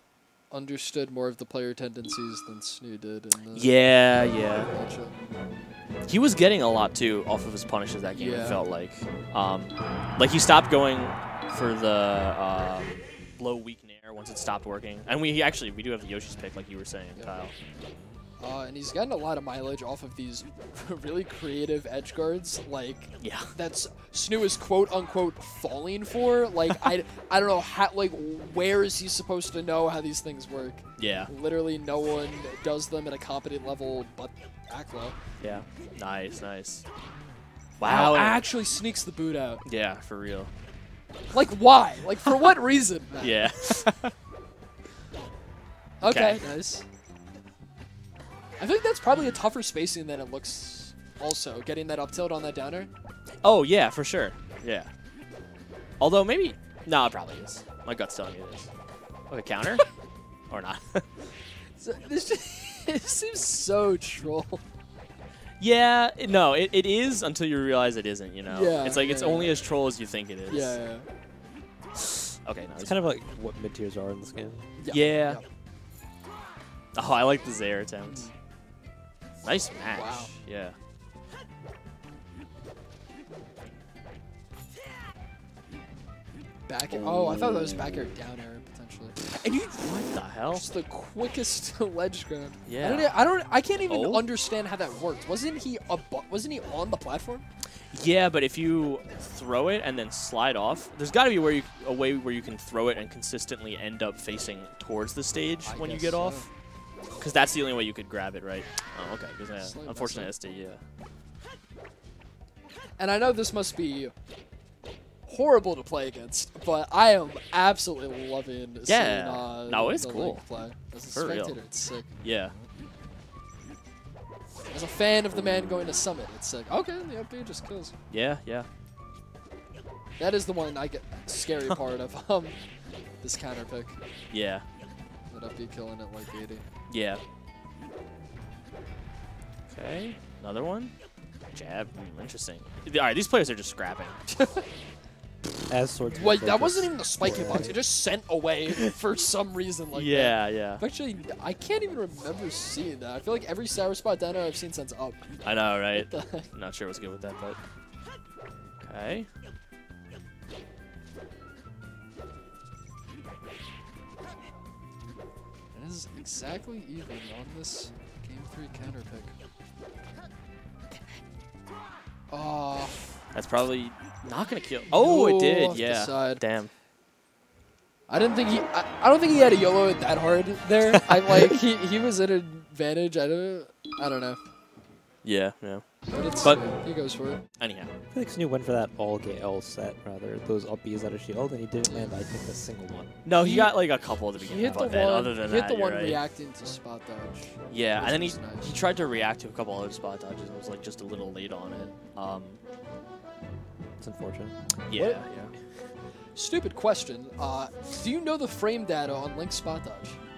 understood more of the player tendencies than Snoo did Yeah, yeah. matchup. He was getting a lot too off of his punishes that game. It felt like, um, like he stopped going for the um, low weak nair once it stopped working. And we actually we do have the Yoshi's pick, like you were saying, Yeah. Kyle. Uh, and he's gotten a lot of mileage off of these really creative edge guards, like Yeah. that's Snoo is quote unquote falling for. Like I, I don't know how, like where is he supposed to know how these things work? Yeah. Literally, no one does them at a competent level but Aklo. Yeah. Nice. Nice. Wow, Wow. actually sneaks the boot out. yeah, for real. Like why? Like for what reason? man? Yeah. Okay, Okay. nice. I think that's probably a tougher spacing than it looks. Also, getting that up tilt on that downer. oh yeah, for sure. Yeah. Although maybe no, it probably is. My gut's telling me it is. Okay, counter or not? So, this just, it seems so troll. yeah. it- No, it, it is until you realize it isn't. You know. Yeah, It's like it's yeah, only yeah. as troll as you think it is. Yeah, yeah, Okay. No, It's kind of like what mid tiers are in this game. yeah. Yeah. Oh, I like the Zair attempt. Mm. Nice match. Wow. Yeah. Back. Oh, I thought that was back air down air potentially. And you What the hell? just the quickest ledge grab. Yeah. I don't, I don't. I can't even Oh. understand how that worked. Wasn't he abo- Wasn't he on the platform? Yeah, but if you throw it and then slide off, there's got to be where you a way where you can throw it and consistently end up facing towards the stage I when you get so. off. Because that's the only way you could grab it, right? Oh, okay. 'cause, yeah, Slight unfortunate SD, yeah. And I know this must be horrible to play against, but I am absolutely loving Yeah. seeing uh, No, it's cool. Play. As a For real. it's sick. Yeah. As a fan of the man going to Summit, it's sick. Okay, the up just kills. Yeah, yeah. That is the one I get scary part of um this counter pick. Yeah. That up B killing it like 80. Yeah. Okay. Another one? Jab. Hmm, interesting. All right, these players are just scrapping. As swords. Wait, that wasn't even the spike hitbox. It just sent away for some reason like that. yeah, yeah. Actually, I can't even remember seeing that. I feel like every sour spot down there I've seen since up. I know, right? What the heck? I'm not sure what's good with that, but Okay. Is exactly even on this game three counter pick. Oh, That's probably not gonna kill. Oh, it did. Yeah. Damn. I didn't think he. I, I don't think he had a YOLO it that hard there. I'm like he, he was at an advantage. I don't. I don't know. Yeah. Yeah. But it's. But- he goes for it. Anyhow. I feel like Snoo went for that all ga- all set rather those up Bs out of shield, and he didn't land I think a single one. No, he, He- got like a couple at the He beginning. hit the but then one. other than he hit that, the one right. reacting to spot dodge. Yeah, and then he nice. he tried to react to a couple other spot dodges and was like just a little late on it. Um. It's unfortunate. Yeah. What? Yeah. Stupid question. Uh, do you know the frame data on Link's spot dodge?